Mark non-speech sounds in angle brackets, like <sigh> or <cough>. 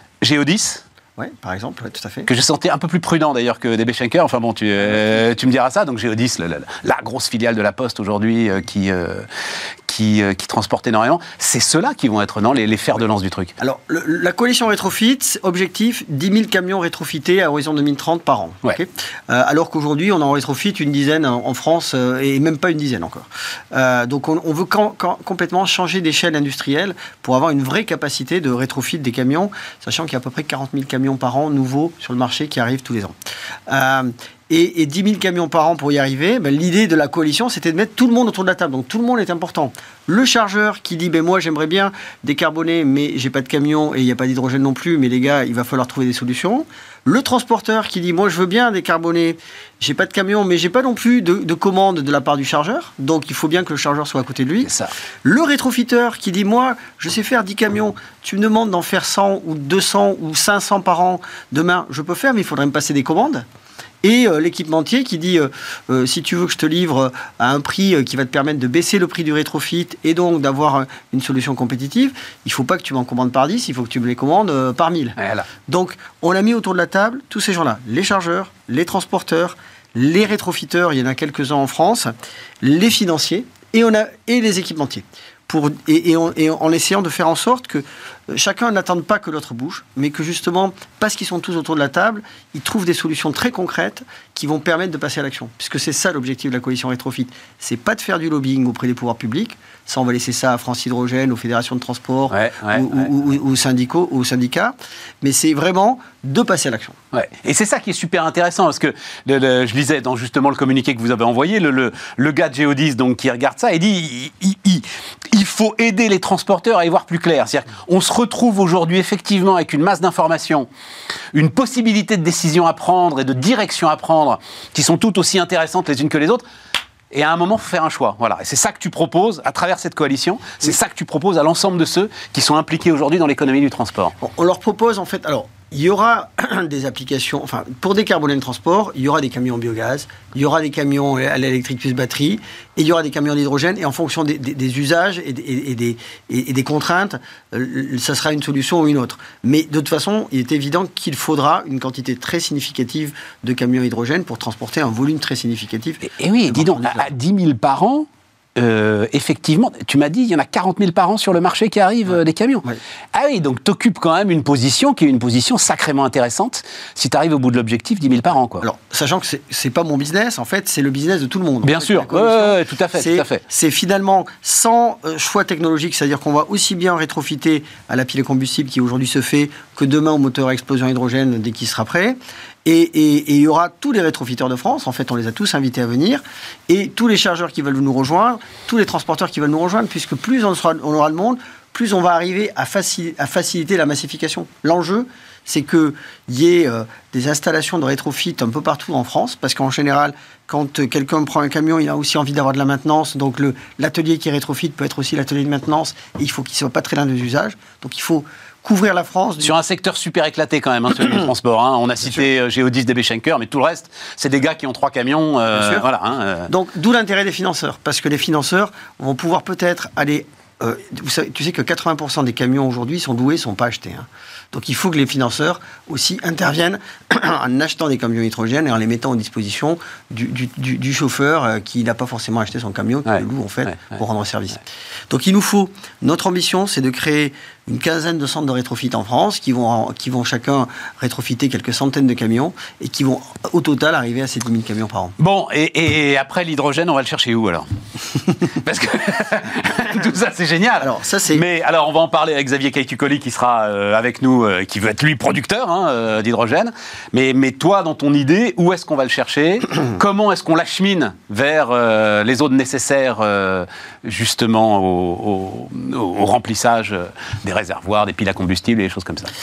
Géodis oui, par exemple, tout à fait. Que je sentais un peu plus prudent d'ailleurs que DB Schenker. Enfin bon, tu, euh, tu me diras ça. Donc Géodis, la, la, grosse filiale de la Poste aujourd'hui, euh, qui, euh, qui, qui, transporte énormément. C'est ceux-là qui vont être non, les, les fers de lance du truc. Alors, la coalition rétrofit, objectif 10 000 camions rétrofités à horizon 2030 par an. alors qu'aujourd'hui, on en rétrofit une dizaine en, France et même pas une dizaine encore. donc on, veut complètement changer d'échelle industrielle pour avoir une vraie capacité de rétrofit des camions, sachant qu'il y a à peu près 40 000 camions par an nouveaux sur le marché qui arrivent tous les ans. Euh, et, 10 000 camions par an pour y arriver, ben, l'idée de la coalition, c'était de mettre tout le monde autour de la table. Donc tout le monde est important. Le chargeur qui dit, ben, moi j'aimerais bien décarboner, mais j'ai pas de camion et il n'y a pas d'hydrogène non plus, mais les gars, il va falloir trouver des solutions. Le transporteur qui dit, moi je veux bien décarboner, j'ai pas de camion, mais j'ai pas non plus de, de, commande de la part du chargeur, donc il faut bien que le chargeur soit à côté de lui. Ça. Le rétrofiteur qui dit, moi je sais faire 10 camions, tu me demandes d'en faire 100 ou 200 ou 500 par an, demain je peux faire, mais il faudrait me passer des commandes et euh, l'équipementier qui dit euh, euh, si tu veux que je te livre à un prix qui va te permettre de baisser le prix du rétrofit et donc d'avoir une solution compétitive, il faut pas que tu m'en commandes par 10, il faut que tu me les commandes par 1000. Donc on a mis autour de la table tous ces gens-là, les chargeurs, les transporteurs, les rétrofiteurs, il y en a quelques-uns en France, les financiers et, on a, et les équipementiers. Pour, et, en essayant de faire en sorte que chacun n'attende pas que l'autre bouge, mais que justement, parce qu'ils sont tous autour de la table, ils trouvent des solutions très concrètes qui vont permettre de passer à l'action. Puisque c'est ça l'objectif de la coalition Rétrofit. C'est pas de faire du lobbying auprès des pouvoirs publics. Ça, on va laisser ça à France Hydrogène, aux fédérations de transport, ou, aux, syndicaux, aux syndicats. Mais c'est vraiment de passer à l'action. Et c'est ça qui est super intéressant, parce que je lisais dans justement le communiqué que vous avez envoyé, le, le, gars de Geodis donc, qui regarde ça, et dit il, il, il, faut aider les transporteurs à y voir plus clair. C'est-à-dire se retrouve aujourd'hui effectivement avec une masse d'informations, une possibilité de décision à prendre et de direction à prendre, qui sont toutes aussi intéressantes les unes que les autres. Et à un moment, il faut faire un choix. Voilà. Et c'est ça que tu proposes à travers cette coalition. C'est ça que tu proposes à l'ensemble de ceux qui sont impliqués aujourd'hui dans l'économie du transport. On leur propose, en fait, alors, il y aura <clears throat> des applications, enfin, pour décarboner le transport, il y aura des camions biogaz, il y aura des camions à l'électrique plus batterie, et il y aura des camions d'hydrogène, et en fonction des, usages et, des, et, des, contraintes, euh, ça sera une solution ou une autre. Mais de toute façon, il est évident qu'il faudra une quantité très significative de camions hydrogène pour transporter un volume très significatif. Et, oui, dis donc, à 10 000 par an, euh, effectivement, tu m'as dit, il y en a 40 000 par an sur le marché qui arrivent, euh, des camions. Ah oui, donc tu occupes quand même une position qui est une position sacrément intéressante si tu arrives au bout de l'objectif, 10 000 par an. Quoi. Alors, sachant que c'est pas mon business, en fait, c'est le business de tout le monde. Bien sûr, tout à fait. C'est finalement sans euh, choix technologique, c'est-à-dire qu'on va aussi bien rétrofiter à la pile combustible qui aujourd'hui se fait que demain au moteur à explosion hydrogène dès qu'il sera prêt. Et, il y aura tous les rétrofiteurs de France, en fait on les a tous invités à venir, et tous les chargeurs qui veulent nous rejoindre, tous les transporteurs qui veulent nous rejoindre, puisque plus on, aura de monde, plus on va arriver à, faciliter la massification. L'enjeu, c'est qu'il y ait euh, des installations de rétrofit un peu partout en France, parce qu'en général, quand quelqu'un prend un camion, il a aussi envie d'avoir de la maintenance, donc l'atelier qui rétrofit peut être aussi l'atelier de maintenance, il faut qu'il ne soit pas très loin des usages. Donc il faut couvrir la France. Sur un secteur super éclaté quand même, hein, celui du transport. Hein. On a cité euh, Géodis, DB Schenker, mais tout le reste, c'est des gars qui ont trois camions. Euh, voilà, hein, euh. Donc d'où l'intérêt des financeurs, parce que les financeurs vont pouvoir peut-être aller vous savez, tu sais que 80% des camions aujourd'hui sont loués, sont pas achetés. Donc il faut que les financeurs aussi interviennent <clears throat> en achetant des camions hydrogène et en les mettant à disposition du, chauffeur euh, qui n'a pas forcément acheté son camion, qui le loue en fait pour rendre service. Donc il nous faut, notre ambition, c'est de créer une quinzaine de centres de rétrofit en France qui vont, qui vont chacun rétrofiter quelques centaines de camions et qui vont au total arriver à ces 10 000 camions par an. Bon, et, après l'hydrogène, on va le chercher où alors? <laughs> Parce que <laughs> tout ça, c'est génial. Alors, ça, c'est... Mais alors, on va en parler avec Xavier Caïtucoli qui sera euh, avec nous, euh, qui veut être lui producteur hein, euh, d'hydrogène. Mais, mais toi, dans ton idée, où est-ce qu'on va le chercher <coughs> Comment est-ce qu'on l'achemine vers les zones nécessaires justement au, au remplissage des réservoirs, des piles à combustible et des choses comme ça.